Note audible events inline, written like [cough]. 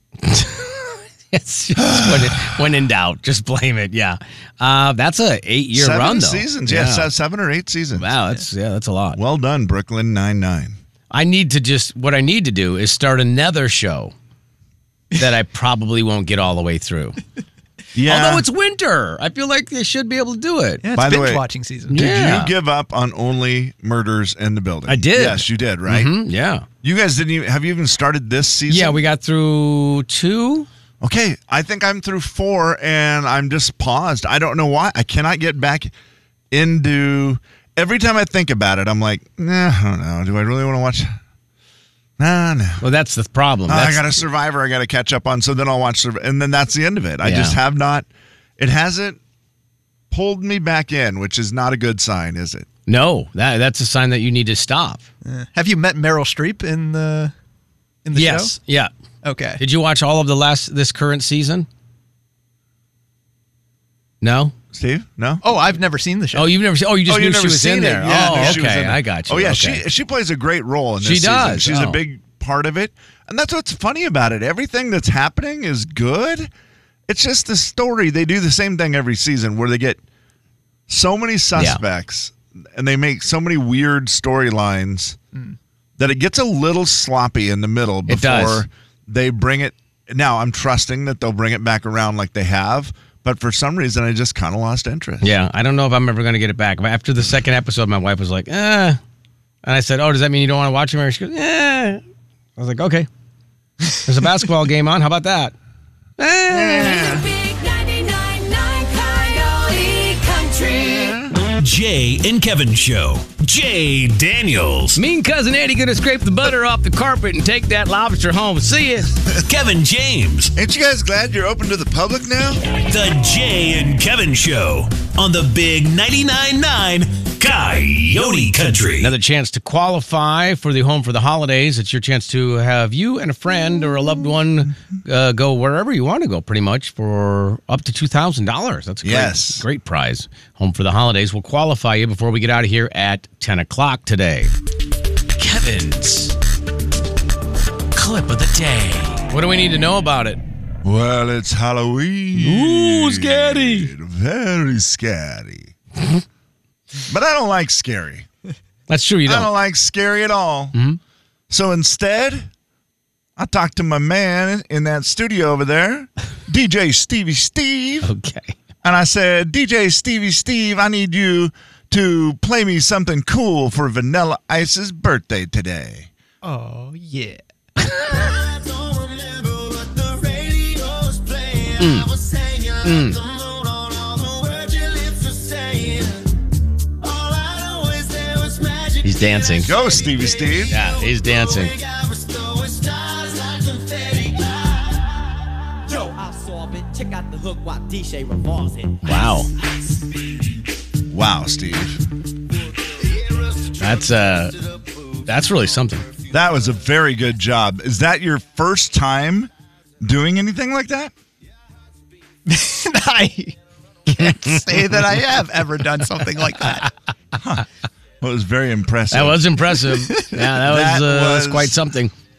It's [laughs] just when, it, when in doubt, just blame it. Yeah. Uh, that's a eight year seven run, though. seasons. Yeah, se- seven or eight seasons. Wow, that's yeah, that's a lot. Well done, Brooklyn Nine Nine. I need to just what I need to do is start another show that I probably won't get all the way through. [laughs] Yeah. Although it's winter, I feel like they should be able to do it. Yeah, it's By the binge way, watching season. Yeah. did you give up on only murders in the building? I did. Yes, you did. Right. Mhm, yeah. You guys didn't even have you even started this season? Yeah, we got through two. okay, I think I'm through four, and I'm just paused. I don't know why. I cannot get back into. Every time I think about it, I'm like, nah, I don't know. Do I really want to watch? Nah, no. Well, that's the problem. Oh, I That's- got a Survivor I got to catch up on, so then I'll watch Survivor. And then that's the end of it. I Yeah. just have not, it hasn't pulled me back in, which is not a good sign, is it? no, that that's a sign that you need to stop. Uh, have you met Meryl Streep in the in the yes. show? Yeah. Okay. Did you watch all of the last this current season? No. Steve? No? oh, I've never seen the show. Oh, you've never seen. Oh, you just Oh, knew you've she was in seen it. there. Yeah, oh, no, okay. she was in it. I got you. Oh, yeah. Okay. She she plays a great role in this She season. does. She's a Oh. big part of it. And that's what's funny about it. Everything that's happening is good. It's just the story. They do the same thing every season where they get so many suspects and they make so many weird storylines that it gets a little sloppy in the middle Mm. It does. before they bring it. Now, I'm trusting that they'll bring it back around like they have, but for some reason, I just kind of lost interest. Yeah, I don't know if I'm ever going to get it back. But after the second episode, my wife was like, "Eh," and I said, "Oh, does that mean you don't want to watch it?" anymore?" She goes, "Eh." I was like, "Okay." There's a basketball game on. How about that? Eh. The big 99.9 Coyote Country. Jay and Kevin Show. Jay Daniels. Mean cousin Eddie gonna scrape the butter off the carpet and take that lobster home. See ya. Kevin James. Ain't you guys glad you're open to the public now? The Jay and Kevin Show on the Big 99.9 Coyote Country. Another chance to qualify for the home for the holidays. It's your chance to have you and a friend or a loved one uh, go wherever you want to go, pretty much for up to two thousand dollars. That's a great, Yes. great prize. Home for the holidays will qualify you before we get out of here at ten o'clock today. Kevin's clip of the day. What do we need to know about it? Well, it's Halloween. Ooh, scary. Very scary. but I don't like scary. That's true. You I don't don't. like scary at all. Mm-hmm. So instead, I talked to my man in that studio over there, DJ Stevie [laughs] Steve. Okay. And I said, DJ Stevie Steve, I need you to play me something cool for Vanilla Ice's birthday today. Oh yeah. He's dancing. Go, Stevie Steve. Yeah, he's dancing. Yo, I saw it. Check out the hook while DJ revolves it. Wow. Wow, Steve. That's uh, that's really something. That was a very good job. Is that your first time doing anything like that? I can't [laughs] say that I have ever done something like [laughs] that. Well, it was very impressive. That was impressive. [laughs] Yeah, that was, That uh, that was was- quite something.